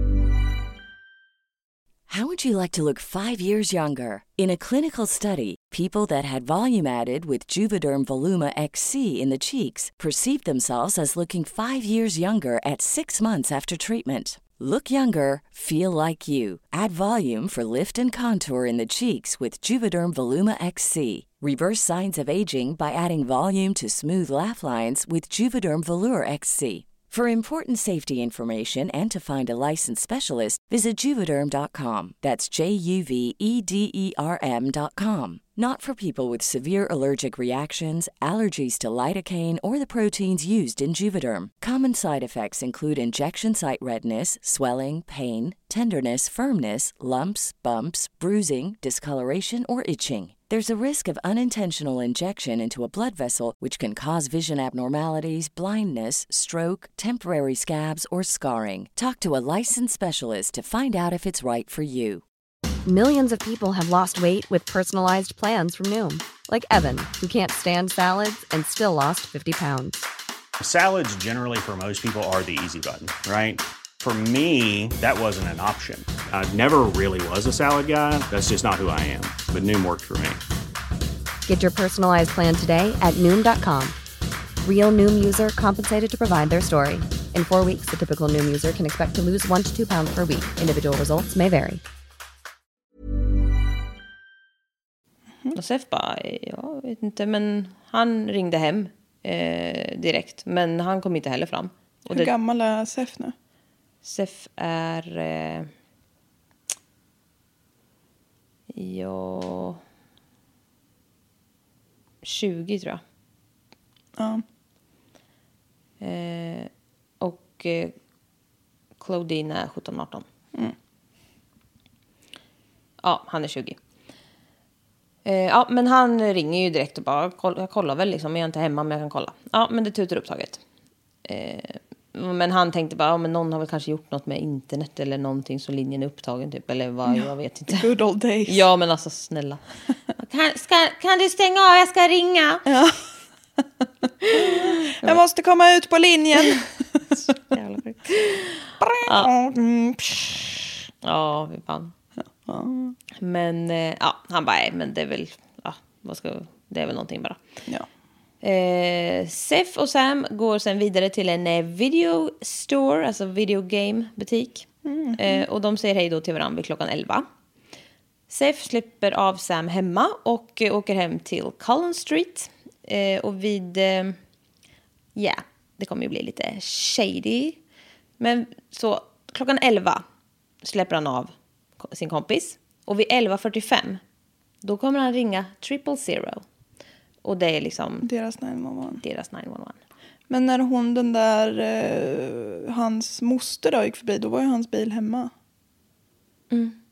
How would you like to look five years younger? In a clinical study, people that had volume added with Juvederm Voluma XC in the cheeks perceived themselves as looking five years younger at six months after treatment. Look younger, feel like you. Add volume for lift and contour in the cheeks with Juvederm Voluma XC. Reverse signs of aging by adding volume to smooth laugh lines with Juvederm Volure XC. For important safety information and to find a licensed specialist, visit juvederm.com. That's J U V E D E R M.com. Not for people with severe allergic reactions, allergies to lidocaine, or the proteins used in Juvederm. Common side effects include injection site redness, swelling, pain, tenderness, firmness, lumps, bumps, bruising, discoloration, or itching. There's a risk of unintentional injection into a blood vessel, which can cause vision abnormalities, blindness, stroke, temporary scabs, or scarring. Talk to a licensed specialist to find out if it's right for you. Millions of people have lost weight with personalized plans from Noom, like Evan, who can't stand salads and still lost 50 pounds. Salads, generally, for most people, are the easy button, right? For me, that wasn't an option. I never really was a salad guy. That's just not who I am. But Noom worked for me. Get your personalized plan today at Noom.com. Real Noom user compensated to provide their story. In four weeks, the typical Noom user can expect to lose one to two pounds per week. Individual results may vary. Mm, Josef bara, jag vet inte, men han ringde hem eh, direkt. Men han kom inte heller fram. Och Hur det... gammal är Sef nu? Sef är... Eh, ja... 20 tror jag. Ja. Eh, och eh, Claudine är 17-18. Ja, han är 20. Eh, ja, men han ringer ju direkt och bara, "Koll- jag kollar väl liksom, jag är inte hemma men jag kan kolla. Ja, men det tutar upptaget. Eh, men han tänkte bara, ja, men någon har väl kanske gjort något med internet eller någonting så linjen är upptagen typ, eller vad, jag vet inte. Good old days. Ja, men alltså snälla. kan, ska, kan du stänga av, jag ska ringa. Jag måste komma ut på linjen. Mm, Ja, fy fan. Men eh, ja, han bara, nej, men det är väl, ja, vad ska, det är väl någonting bara. Ja. Eh, Sef och Sam går sen vidare till en eh, video store, alltså video game butik. Eh, och de säger hej då till varandra vid klockan 11. Sef släpper av Sam hemma och eh, åker hem till Cullen Street. Eh, och vid, eh, ja, det kommer ju bli lite shady. Men så klockan 11 släpper han av sin kompis. Och vid 11.45 då kommer han ringa triple zero. Och det är liksom Deras 911. deras 911. Men när hon, den där, eh, hans moster då gick förbi, då var ju hans bil hemma.